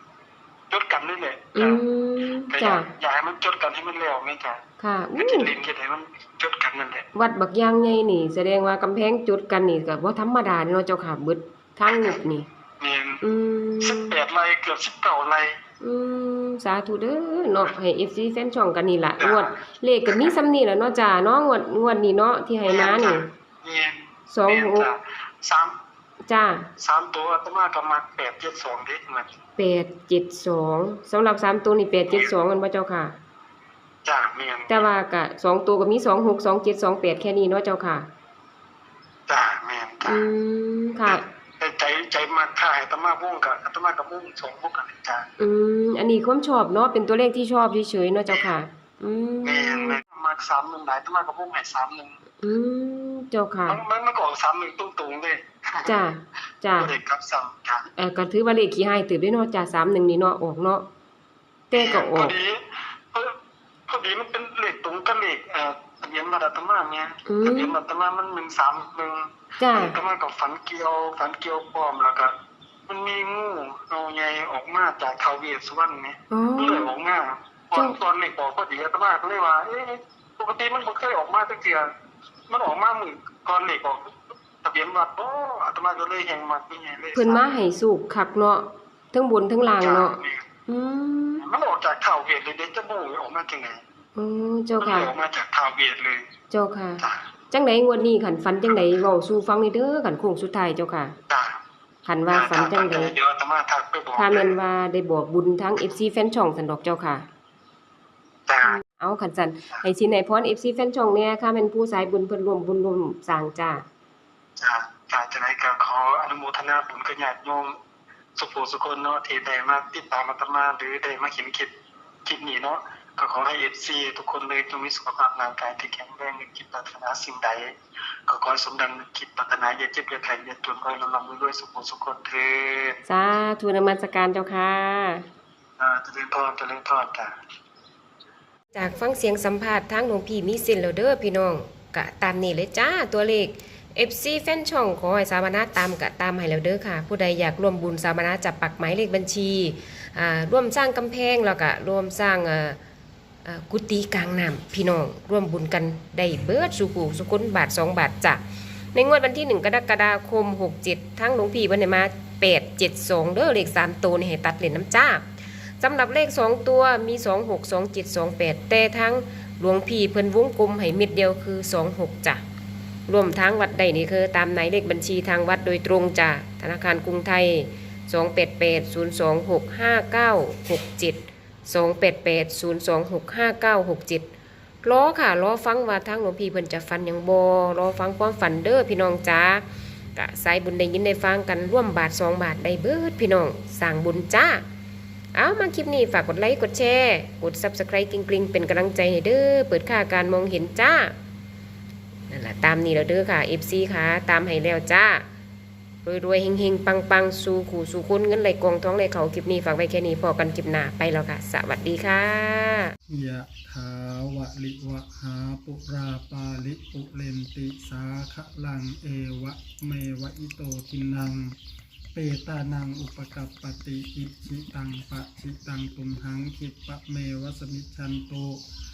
จดกันนี่แหละอืมแต่อจ้ะยากอยากให้มันจดกันให้มันแล้วแม่จ้ะ ค่ะก็อู้จะเล่นเฮ็ดให้มันจดกันนั่นแหละวัดบักย่างใหญ่นี่ แสดงว่ากำแพงจุดกันนี่ก็บ่ธรรมดาเนาะเจ้าค่ะเบิดทางงบนี่แม่นอืม18ไร่เกือบ19ไร่อืมสาธุเด้อเนาะให้ FC แฟนช่องกันนี่ล่ะงวดเลขก็มีซ้ำนี่ล่ะเนาะจ้าเนาะงวดงวดนี้เนาะที่ให้มานี่แม่นสองหกแม่นจ้ะสามจ้าสามตัวอาตมาก็มัก872เด้มันแปดเจ็ดสองสำหรับสามตัวนี่แปดเจ็ดสองกันป่ะเจ้าค่ะ จ้ะแม่นแต่ว่ากะสองตัวก็มีสองหกสองเจ็ดสองแปดแค่นี้เนาะเจ้าค่ะ จ้ะแม่นจ้ะอืมค่ะ แต่ใจใจมักถ้าให้อาตมามุ่งกับอาตมาก็มุ่งสองพวกกันจ้ะอืมอันนี้ความชอบเนาะเป็นตัวเลขที่ชอบเฉยๆเนาะเจ้าค่ะ อืมแม่นแม่นมัก31หลายอาตมาก็มุ่งให้31อืมเจ้าค่ะมันมันมันก็ออก31ตรงๆเลยจ้าจ้าบ่ได้กลับซ้ำจ้ะเออก็ถือว่าเลขขี้ให้ตื่นด้วยเนาะจ้าสามหนึ่งนี่เนาะออกเนาะแต่ก็อพออก ดีพอพอ ดีมันเป็นเลขตรงกับเลขเอ่อทะเบียนบัตรอาตมาเนี่ยอืม ทะเบียนบัตรอาตมามัน131จ้าก็มากับฝันเกี่ยวฝันเกี่ยวปลอมแล้วก็มันมีงูเงาใหญ่ออกมาจากทาวเวสสุวรรณนี่อ๋อเลื่อยออกมาตอนตอนเล็กบอกพอดีอาตมาก็เลยว่า เอ๊ะปกติมันบ่เคยออกมาตั้งเทื่อมันออกมามือก่อนเล็กออกทะเบียนวัดบ่อาตมาก็เลยแฮงมักนี่ไงเลยเพิ่นมาให้สูกคักเนาะทั้งบนทั้งล่างเนาะอืมมันออกจากทาวเวสเลยเด็กจะบ่ออกมาจังไง อ๋อเจ้ามันค่ะออกมาจากทาวเวสเลย เจ้าค่ะจ้าจังไดงวดนี้ขันฝันจังไดเว้าสู่ฟังหน่อยเด้อขันโค้งสุดท้ายเจ้าค่ะจ้าขันว่าฝันจังไดเดี๋ยวอาตมาทักไปบอกถ้าแม่นว่าได้บอกบุญทั้ง FC แฟนช่องสันดอกเจ้าค่ะจ้าเอาขันสันให้สินให้พร FC แฟนช่องแหน่ค่ะแม่นผู้สายบุญเพิ่นร่วมบุญร่วมสร้างจ้าจ้าจ้าจะได้ก็ขออนุโมทนาบุญกับญาติโยมสุภูสุคนเนาะที่ได้มาติดตามอาตมาหรือได้มาเห็นคลิปคลิปนี้เนาะ ก็ขอให้ FC ทุกคนเลยจงมีสุขภาพร่างกายที่แข็งแรงในคิดปรารถนาสิ่งใด ก็ขอให้สมดังคิดปรารถนาอย่าเจ็บอย่าแข็งอย่าจนขอให้เราลำด้วยสุขสุขคนเถิดสาธุนมัสการเจ้าค่ะอ่าเจริญพรเจริญพรจ้าจากฟังเสียงสัมภาษณ์ทางหลวงพี่มีสินแล้วเด้อพี่น้องกะตามนี้เลยจ้าตัวเลข FC แฟนช่องขอให้สามารถตามกะตามให้แล้วเด้อค่ะ ผู้ใดอยากร่วมบุญสามารถจับปักหมายเลขบัญชีอ่าร่วมสร้างกำแพงแล้วก็ร่วมสร้างเอ่อเอ่อ กุฏิกลางน้ำพี่น้องร่วมบุญกันได้เบิดสุขุสุขุนบาท2บาทจ้ะในงวดวันที่1กรกฎาคม 67 ทั้งหลวงพี่วันไหนมา8 7 2เด้อเลข3ตัวนี่ให้ตัดเหรียญน้ำจ้าสำหรับเลข2ตัวมี2 6 2 7 2 8แต่ทั้งหลวงพี่เพิ่นวงกลมให้ม็ดเดียวคือ2 6จ้ะรวมทั้งวัดใดนี่คือตามในเลขบัญชีทางวัดโดยตรงจ้ะธนาคารกรุงไทย 288 026 5967 5967ล้อค่ะล้อฟังว่าทางหลวงพี่เพิ่นจะฟันหยังบ่ล้อฟังความฝันเด้อพี่น้องจ้ากะสายบุญได้ยินได้ฟังกันร่วมบาท2บาทได้เบิดพี่น้องสร้างบุญจ้าเอามาคลิปนี้ฝากกดไลค์กดแชร์กด Subscribe กริงๆเป็นกำลังใจให้เด้อเปิดค่าการมองเห็นจ้านั่นแหละตามนี้แล้วเด้อค่ะ FC ค่ะ ตามให้แล้วจ้า รวยๆเฮงๆปังๆสู่ขู่สู่คนเงินไหลกองท้องไหลเขาคลิปนี้ฝากไว้แค่นี้พอกันคลิปหน้าไปแล้วค่ะ สวัสดีค่ะยะถาวะลิวะหาปุราปาลิปุเรนติสาคะลังเอวะเมวะอิโตทินัง เปตานังอุปกัปปติอิชิตังปะชิตังตุมหังคิปะเมวะสมิชชันโต